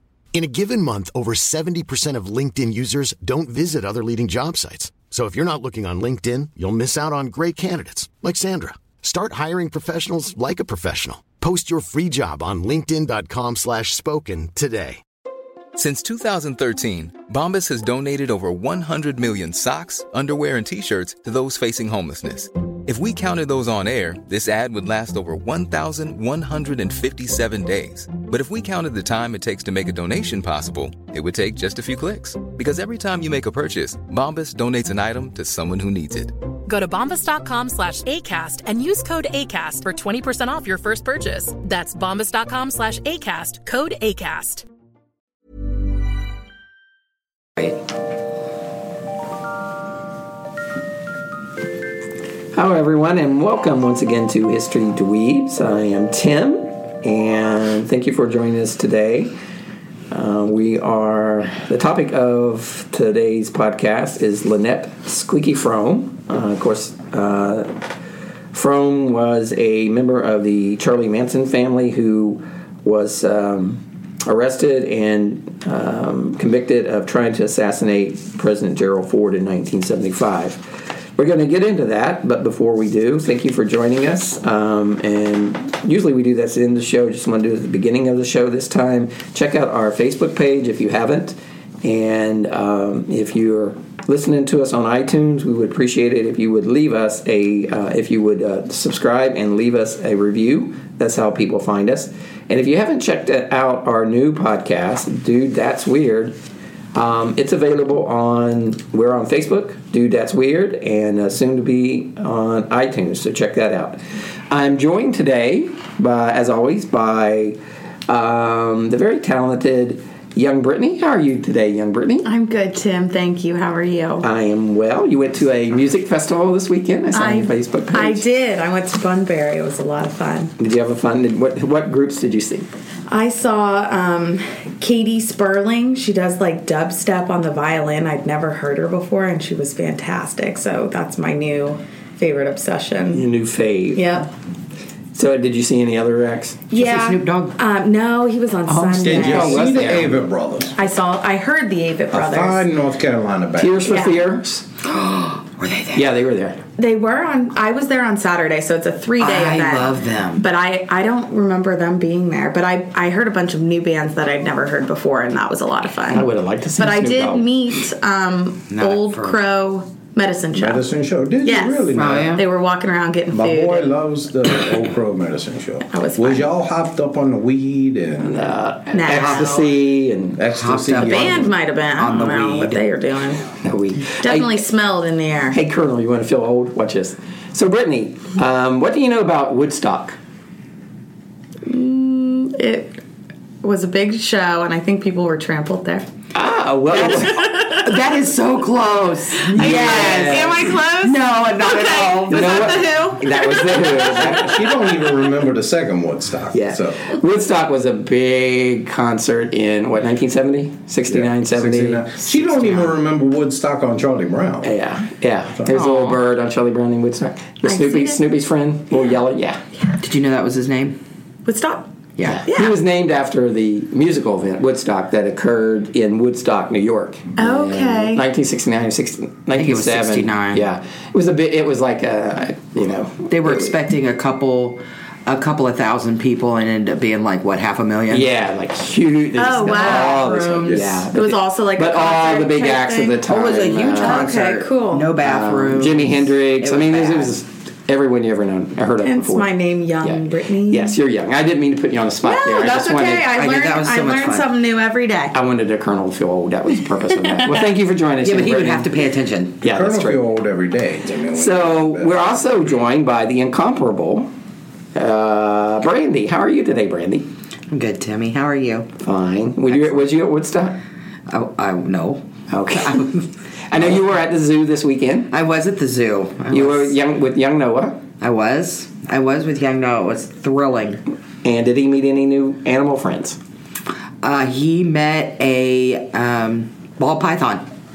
In a given month, over 70% of LinkedIn users don't visit other leading job sites. So if you're not looking on LinkedIn, you'll miss out on great candidates like Sandra. Start hiring professionals like a professional. Post your free job on linkedin.com/spoken slash spoken today. Since 2013, Bombas has donated over 100 million socks, underwear, and t shirts to those facing homelessness. If we counted those on air, this ad would last over 1,157 days. But if we counted the time it takes to make a donation possible, it would take just a few clicks. Because every time you make a purchase, Bombas donates an item to someone who needs it. Go to bombas.com slash ACAST and use code ACAST for 20% off your first purchase. That's bombas.com slash ACAST, code ACAST. Hello, everyone, and welcome once again to History Dweebs. I am Tim, and thank you for joining us today. Uh, we are the topic of today's podcast is Lynette Squeaky Frome. Uh, of course, uh, Frome was a member of the Charlie Manson family who was um, arrested and um, convicted of trying to assassinate President Gerald Ford in 1975. We're going to get into that, but before we do, thank you for joining us. Um, and usually we do this in the show, just want to do it at the beginning of the show this time. Check out our Facebook page if you haven't. And um, if you're listening to us on iTunes, we would appreciate it if you would leave us a, uh, if you would uh, subscribe and leave us a review. That's how people find us. And if you haven't checked out our new podcast, Dude, That's Weird, um, it's available on we're on Facebook, Dude That's Weird, and uh, soon to be on iTunes. So check that out. I'm joined today, by, as always, by um, the very talented Young Brittany. How are you today, Young Brittany? I'm good, Tim. Thank you. How are you? I am well. You went to a music festival this weekend. I saw on your Facebook page. I did. I went to Bunbury. It was a lot of fun. Did you have a fun? Did, what what groups did you see? I saw um, Katie Sperling. She does like dubstep on the violin. I'd never heard her before, and she was fantastic. So that's my new favorite obsession. Your new fave. Yep. So did you see any other acts? Yeah. Snoop Dogg? Um, no, he was on Sunday. Did you Oh, was see the there? Avett Brothers? I saw. I heard the Avett A Brothers. fine North Carolina band. Tears for Yeah. Fears. Were they there? Yeah, they were there. They were on. I was there on Saturday, so it's a three day I event. love them. But I I don't remember them being there. But I I heard a bunch of new bands that I'd never heard before, and that was a lot of fun. I would have liked to see. But I Snoop did Dogg. meet um, Not Old for- Crow Medicine Show. Medicine show. Did Yes. you really? Oh, know? yeah. They were walking around getting My food. boy loves the Old Crow Medicine Show. That was fun. y'all hopped up on the weed and No. ecstasy and uh, ecstasy? up. and- band might have been. I On don't the know what weed. they are doing. no, we Definitely Hey, smelled in the air. hey, Colonel, you want to feel old? Watch this. So, Brittany, um, what do you know about Woodstock? It was a big show, and I think people were trampled there. Ah, well, That is so close. Am I close? No, not at all. You Was know that the Who? that was the Who. she don't even remember the second Woodstock. Yeah. So. Woodstock was a big concert in what 1970, 69, 70. 69. She don't even remember Woodstock on Charlie Brown. Yeah, yeah. There's a little bird on Charlie Brown in Woodstock. The Snoopy, see it. Snoopy's friend, little yellow. Yeah, Did you know that was his name? Woodstock. Yeah. He was named after the musical event Woodstock that occurred in Woodstock, New York. Okay. 1969 or 60, think it was 1970. 69. Yeah, it was a bit. It was like a you know They were expecting a couple, a couple of thousand people, and ended up being like what half a million. yeah like huge. there's Oh, wow. all this- Rooms. yeah, It was also like a but all concert the big type acts thing? of the It time. It was a huge uh, concert. Okay, cool. No um, bathroom. Jimmy Hendrix. It I mean, was it bad. was everyone you ever known heard of Hence before. my name, Young Yeah. Brittany. Yes, you're young. I didn't mean to put you on the spot there. No, I that's just okay. wanted, I I learned, did- that was so I much learned fun. something new every day. I wanted a colonel to feel old. That was the purpose of that. Well, thank you for joining us. Yeah, but he would Brittany. have to pay attention. Yeah, Colonel that's true. feel old every day. you know. So we're also joined by the incomparable uh, Brandy. How are you today, Brandy? I'm good, Timmy. How are you? Fine. Were you, was you at Woodstock? I, I no. Okay. I know you were at the zoo this weekend. I was at the zoo. I You were was, young with young Noah. I was. I was with young Noah. It was thrilling. And did he meet any new animal friends? Uh, he met a um, ball python.